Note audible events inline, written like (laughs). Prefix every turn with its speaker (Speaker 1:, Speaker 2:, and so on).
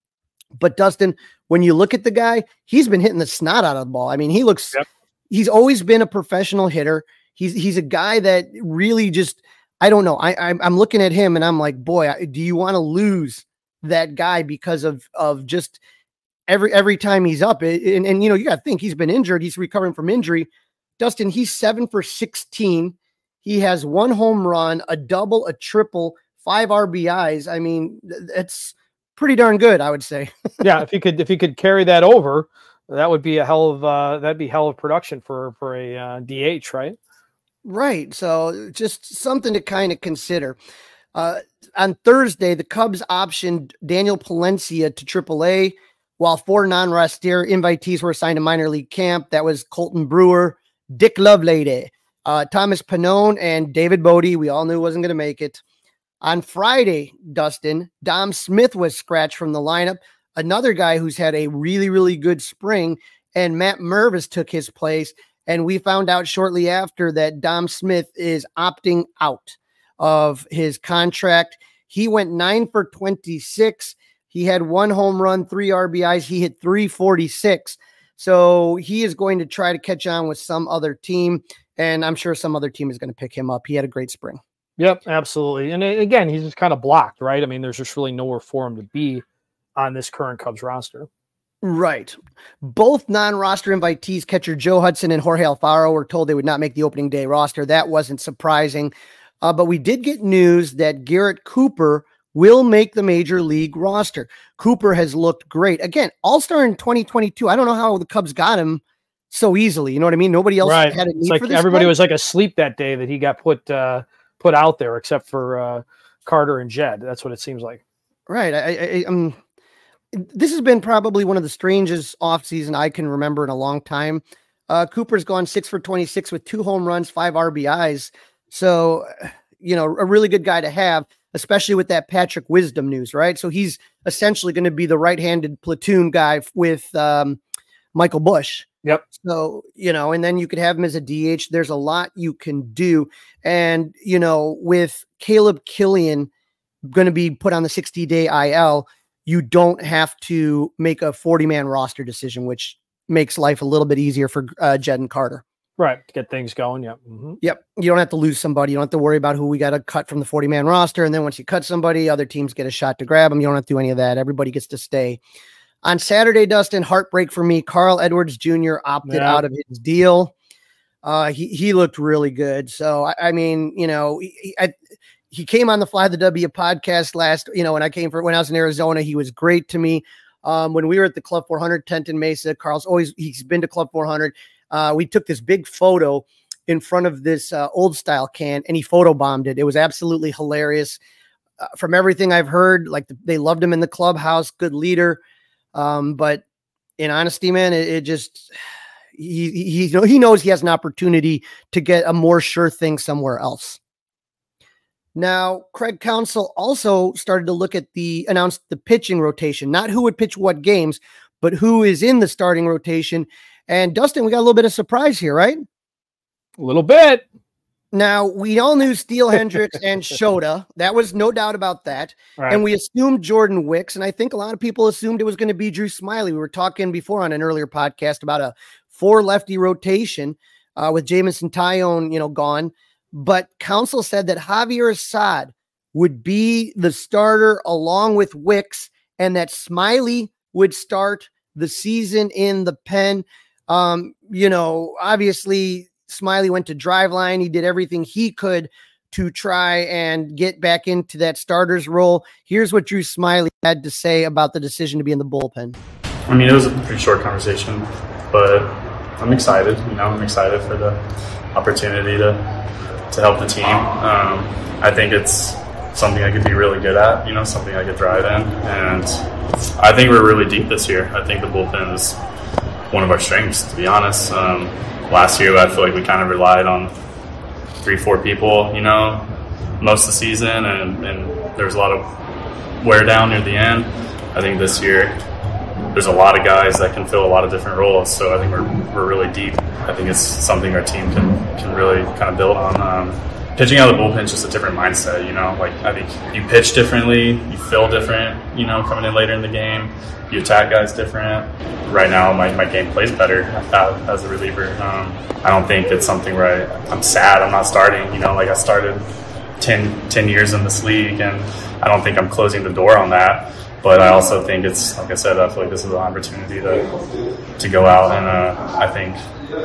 Speaker 1: But Dustin, when you look at the guy, he's been hitting the snot out of the ball. I mean, he looks yep. he's always been a professional hitter. He's he's a guy that really just I don't know. I I'm, I'm looking at him and I'm like, boy, do you want to lose that guy because of of just every every time he's up and, and you know you got to think he's been injured. He's recovering from injury. Dustin, he's seven for 16. He has one home run, a double, a triple, five RBIs. I mean, that's pretty darn good, I would say. (laughs)
Speaker 2: yeah, if you could if you could carry that over, that would be a hell of uh, that'd be hell of production for for a uh, DH, right?
Speaker 1: Right. So just something to kind of consider. Uh, on Thursday, the Cubs optioned Daniel Palencia to AAA, while four non-roster invitees were assigned to minor league camp. That was Colton Brewer, Dick Lovelady, uh, Thomas Pannone, and David Bote. We all knew wasn't going to make it. On Friday, Dustin, Dom Smith was scratched from the lineup. Another guy who's had a really, really good spring, and Matt Mervis took his place. And we found out shortly after that Dom Smith is opting out of his contract. He went nine for 26. He had one home run, three RBIs. He hit 346. So he is going to try to catch on with some other team. And I'm sure some other team is going to pick him up. He had a great spring.
Speaker 2: Yep, absolutely. And again, he's just kind of blocked, right? I mean, there's just really nowhere for him to be on this current Cubs roster.
Speaker 1: Right. Both non-roster invitees, catcher Joe Hudson and Jorge Alfaro, were told they would not make the opening day roster. That wasn't surprising. Uh, but we did get news that Garrett Cooper will make the major league roster. Cooper has looked great. Again, all-star in 2022. I don't know how the Cubs got him so easily. You know what I mean? Nobody else right. had a need
Speaker 2: like
Speaker 1: for
Speaker 2: Everybody guy. was like asleep that day that he got put uh, – put out there, except for uh, Carter and Jed. That's what it seems like.
Speaker 1: Right. I, I, um, this has been probably one of the strangest off season I can remember in a long time. Uh, Cooper's gone six for 26 with two home runs, five RBIs. So, you know, a really good guy to have, especially with that Patrick Wisdom news, right? So he's essentially going to be the right handed platoon guy with um, Michael Busch.
Speaker 2: Yep.
Speaker 1: So, you know, and then you could have him as a DH. There's a lot you can do. And, you know, with Caleb Kilian going to be put on the 60 day IL, you don't have to make a 40 man roster decision, which makes life a little bit easier for uh, Jed and Carter.
Speaker 2: Right. Get things going. Yep. Mm-hmm.
Speaker 1: Yep. You don't have to lose somebody. You don't have to worry about who we got to cut from the 40 man roster. And then once you cut somebody, other teams get a shot to grab them. You don't have to do any of that. Everybody gets to stay. On Saturday, Dustin, heartbreak for me. Carl Edwards Jr. opted yeah. out of his deal. Uh, he he looked really good. So I, I mean, you know, he, I, he came on the Fly the W podcast last. You know, when I came for when I was in Arizona, he was great to me. Um, when we were at the Club 400 tent in Mesa, Carl's always he's been to Club 400. Uh, we took this big photo in front of this uh, old style can, and he photobombed it. It was absolutely hilarious. Uh, from everything I've heard, like the, they loved him in the clubhouse, good leader. Um, but in honesty, man, it, it just he he you know, he knows he has an opportunity to get a more sure thing somewhere else. Now, Craig Counsell also started to look at the announced the pitching rotation, not who would pitch what games, but who is in the starting rotation. And Dustin, we got a little bit of surprise here, right?
Speaker 2: A little bit.
Speaker 1: Now we all knew Steele (laughs) Hendricks and Shota. That was no doubt about that. Right. And we assumed Jordan Wicks. And I think a lot of people assumed it was going to be Drew Smyly. We were talking before on an earlier podcast about a four lefty rotation. uh, with Jameson Taillon, you know, gone. But Counsell said that Javier Assad would be the starter along with Wicks, and that Smyly would start the season in the pen. Um, you know, obviously Smyly went to Driveline. He did everything he could to try and get back into that starter's role. Here's what Drew Smyly had to say about the decision to be in the bullpen.
Speaker 3: I mean, it was a pretty short conversation, but I'm excited. You know, I'm excited for the opportunity to to help the team. Um, I think it's something I could be really good at. You know, something I could thrive in, and I think we're really deep this year. I think the bullpen is one of our strengths, to be honest. Um, last year, I feel like we kind of relied on three, four people. You know, most of the season, and, and there's a lot of wear down near the end. I think this year there's a lot of guys that can fill a lot of different roles. So I think we're, we're really deep. I think it's something our team can, can really kind of build on. Um, pitching out of the bullpen is just a different mindset, you know. Like I think you pitch differently, you feel different, you know, coming in later in the game. You attack guys different. Right now, my, my game plays better as a reliever. Um, I don't think it's something where I, I'm sad I'm not starting. You know, like I started 10, 10 years in this league, and I don't think I'm closing the door on that. But I also think it's like I said, I feel like this is an opportunity to to go out and uh, I think